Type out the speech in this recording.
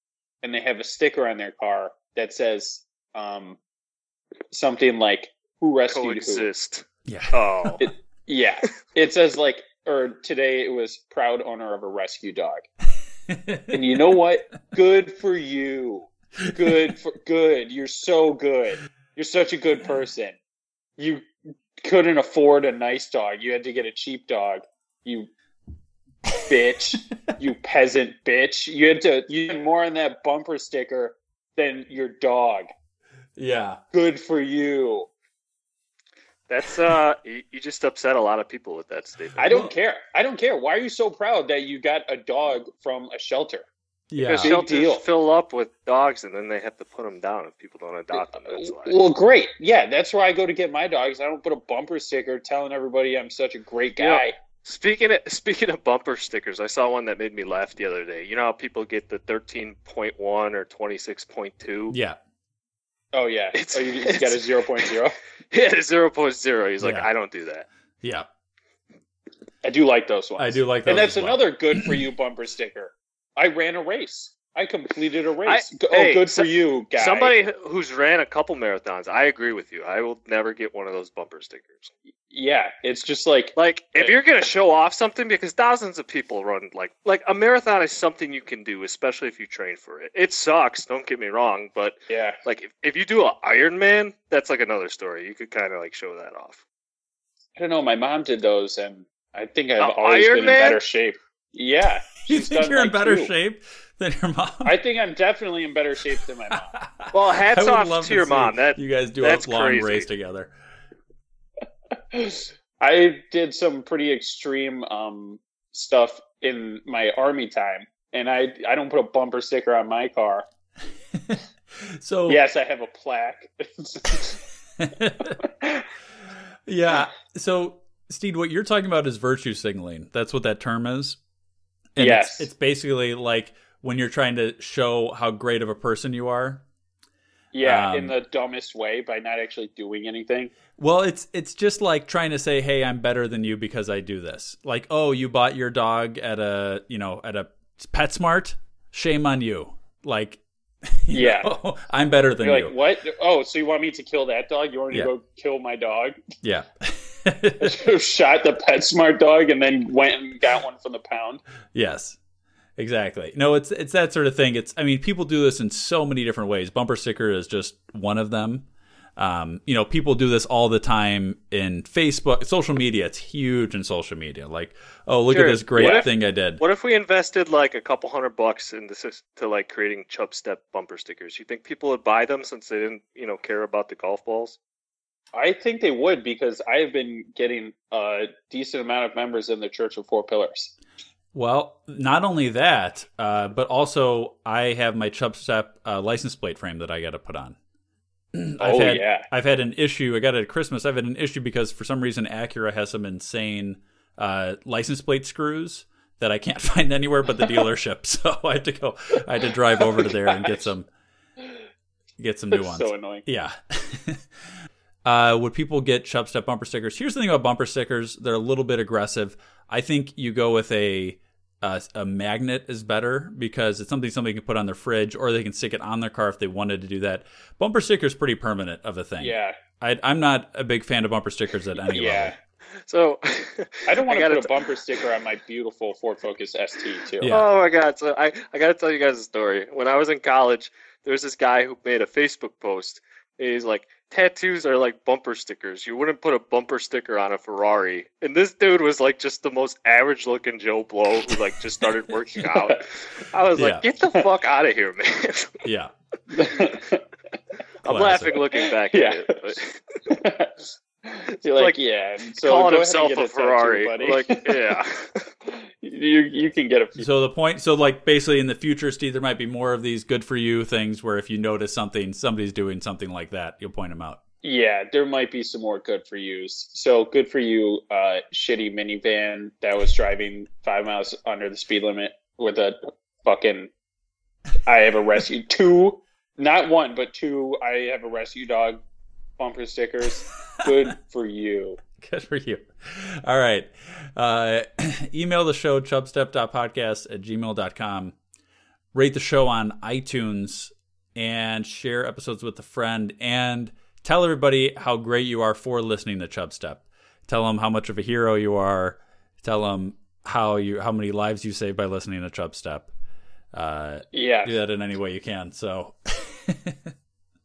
and they have a sticker on their car that says um, something like "Who rescued Coexist. who?" Yeah. Oh, It, yeah, it says like, or today it was proud owner of a rescue dog. and you know what? Good for you. Good for good. You're so good. You're such a good person. You couldn't afford a nice dog. You had to get a cheap dog. You bitch. you peasant bitch. You had to you had more on that bumper sticker than your dog. yeah. Good for you. that's uh, you, you just upset a lot of people with that statement. I don't care. I don't care. Why are you so proud that you got a dog from a shelter? Yeah. Because Big shelters deal. fill up with dogs, and then they have to put them down if people don't adopt them. That's why. Well, great. Yeah, that's where I go to get my dogs. I don't put a bumper sticker telling everybody I'm such a great You know, guy. speaking of, speaking of bumper stickers, I saw one that made me laugh the other day. You know how people get the thirteen point one or twenty six point two? Yeah. Oh yeah. It's- oh, you, you got a it's- zero point zero. Yeah, zero point zero. He's like, Yeah. I don't do that. Yeah. I do like those ones. I do like that. and that's another good for you bumper sticker. I ran a race. I completed a race. Go- oh, hey, good so- for you, guy. Somebody who's ran a couple marathons, I agree with you. I will never get one of those bumper stickers. Yeah, it's just like Like, if you're gonna show off something, because thousands of people run like like a marathon is something you can do, especially if you train for it. It sucks, don't get me wrong, but yeah. like if, if you do a Ironman, that's like another story. You could kind of like show that off. I don't know. My mom did those, and I think I've A always Iron been in Man? better shape. Yeah, You she's think done, you're in like, better two. shape than your mom? I think I'm definitely in better shape than my mom. Well, hats would off love to your see mom. That you guys do that's a long crazy. race together. I did some pretty extreme um, stuff in my army time, and I I don't put a bumper sticker on my car. So Yes, I have a plaque. yeah. So, Steed, what you're talking about is virtue signaling. That's what that term is. Yes. It's, it's basically like when you're trying to show how great of a person you are. yeah, Um, in the dumbest way by not actually doing anything. Well, it's it's just like trying to say, "Hey, I'm better than you because I do this." Like, "Oh, you bought your dog at a, you know, at a PetSmart? Shame on you." Like, you Yeah. know, I'm better than You're you. like, what? Oh, so you want me to kill that dog? You want me Yeah. to go kill my dog? Yeah. Shot the PetSmart dog and then went and got one from the pound. Yes. Exactly. No, it's it's that sort of thing. It's I mean, people do this in so many different ways. Bumper sticker is just one of them. Um, you know, people do this all the time in Facebook, social media. It's huge in social media. Like, oh, look Sure. at this great What if- thing I did. What if we invested like a couple hundred bucks into this to like creating Chubb Step bumper stickers? You think people would buy them since they didn't, you know, care about the golf balls? I think they would because I have been getting a decent amount of members in the Church of Four Pillars. Well, not only that, uh, but also I have my Chubstep uh, license plate frame that I got to put on. I've Oh, had, yeah. I've had an issue. I got it at Christmas. I've had an issue because for some reason Acura has some insane uh, license plate screws that I can't find anywhere but the dealership. so I had to go. I had to drive over to there and get some get some new Oh That's ones. so annoying. Yeah. uh, would people get Chubb Step bumper stickers? Here's the thing about bumper stickers: they're a little bit aggressive. I think you go with a a, a magnet is better because it's something somebody can put on their fridge or they can stick it on their car if they wanted to do that. Bumper sticker is pretty permanent of a thing. Yeah, I, I'm not a big fan of bumper stickers at any yeah. level. So I don't want to gotta put t- a bumper sticker on my beautiful Ford Focus ST too. Yeah. Oh my god! So I I gotta tell you guys a story. When I was in college, there was this guy who made a Facebook post. And he's like, tattoos are like bumper stickers. You wouldn't put a bumper sticker on a Ferrari. And this dude was like just the most average looking Joe Blow who like just started working out. I was like, Yeah. get the fuck out of here, man. Yeah. I'm Classic. laughing looking back Yeah. at it. but- You're like, Like, yeah. So calling go himself ahead a and get tattoo, Ferrari. buddy. like, yeah. you you can get a few. So the point, so like basically in the future, Steve, there might be more of these good for you things where if you notice something, somebody's doing something like that, you'll point them out. Yeah, there might be some more good for yous. So good for you, uh, shitty minivan that was driving five miles under the speed limit with a fucking. I have a rescue two, not one, but two. I have a rescue dog bumper stickers. Good for you. Good for you. All right. Uh, email the show, chubstep.podcast at gmail.com. Rate the show on iTunes and share episodes with a friend. And tell everybody how great you are for listening to Chubstep. Tell them how much of a hero you are. Tell them how you how many lives you save by listening to Chubstep. Uh, yeah, do that in any way you can. So